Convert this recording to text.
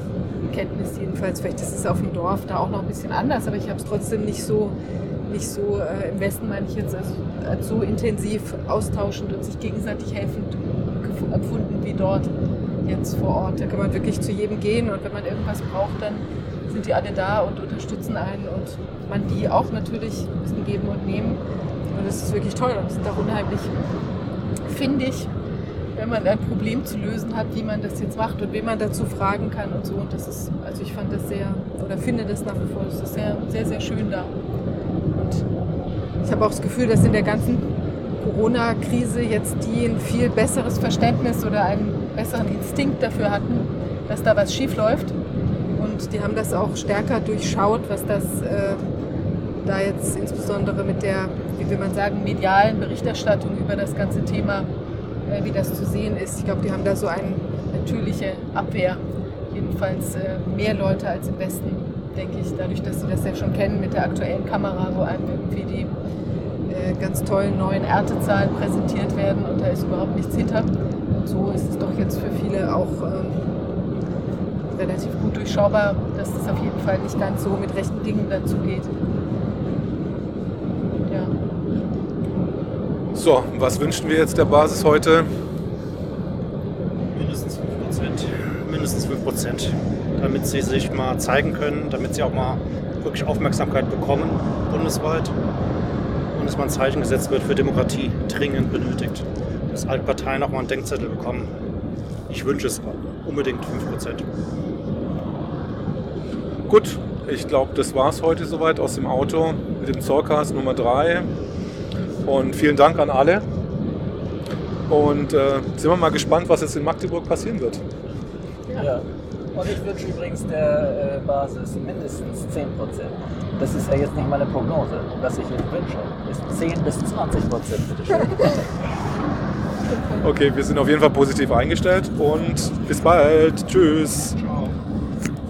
Kenntnis jedenfalls, vielleicht ist es auf dem Dorf da auch noch ein bisschen anders, aber ich habe es trotzdem nicht so nicht so, äh, im Westen meine ich jetzt, also als so intensiv austauschend und sich gegenseitig helfend empfunden wie dort jetzt vor Ort. Da kann man wirklich zu jedem gehen und wenn man irgendwas braucht, dann sind die alle da und unterstützen einen und man die auch natürlich ein bisschen geben und nehmen. Und das ist wirklich toll und es ist auch unheimlich findig, wenn man ein Problem zu lösen hat, wie man das jetzt macht und wen man dazu fragen kann und so. Und das ist, also ich fand das sehr, oder finde das nach wie vor, das ist sehr, sehr, sehr schön da. Und ich habe auch das Gefühl, dass in der ganzen Corona-Krise jetzt die ein viel besseres Verständnis oder einen besseren Instinkt dafür hatten, dass da was schief läuft. Und die haben das auch stärker durchschaut, was das äh, da jetzt insbesondere mit der, wie will man sagen, medialen Berichterstattung über das ganze Thema, äh, wie das zu sehen ist. Ich glaube, die haben da so eine natürliche Abwehr. Jedenfalls äh, mehr Leute als im Westen, denke ich, dadurch, dass sie das ja schon kennen mit der aktuellen Kamera, wo einem irgendwie die ganz tollen neuen Erntezahlen präsentiert werden und da ist überhaupt nichts hinter. Und so ist es doch jetzt für viele auch ähm, relativ gut durchschaubar, dass es auf jeden Fall nicht ganz so mit rechten Dingen dazu geht. Ja. So, was wünschen wir jetzt der Basis heute? Mindestens 5%. Mindestens 5%. Damit sie sich mal zeigen können, damit sie auch mal wirklich Aufmerksamkeit bekommen, bundesweit. Dass mal ein Zeichen gesetzt wird für Demokratie, dringend benötigt. Dass alle Parteien auch mal einen Denkzettel bekommen. Ich wünsche es unbedingt 5%. Gut, ich glaube, das war es heute soweit aus dem Auto mit dem Zorcast Nummer 3. Und vielen Dank an alle. Und äh, sind wir mal gespannt, was jetzt in Magdeburg passieren wird. Ja. Und ich wünsche übrigens der äh, Basis mindestens 10 Prozent. Das ist ja jetzt nicht meine Prognose. Was ich jetzt wünsche, ist 10 bis 20 Prozent. Okay, wir sind auf jeden Fall positiv eingestellt und bis bald. Tschüss.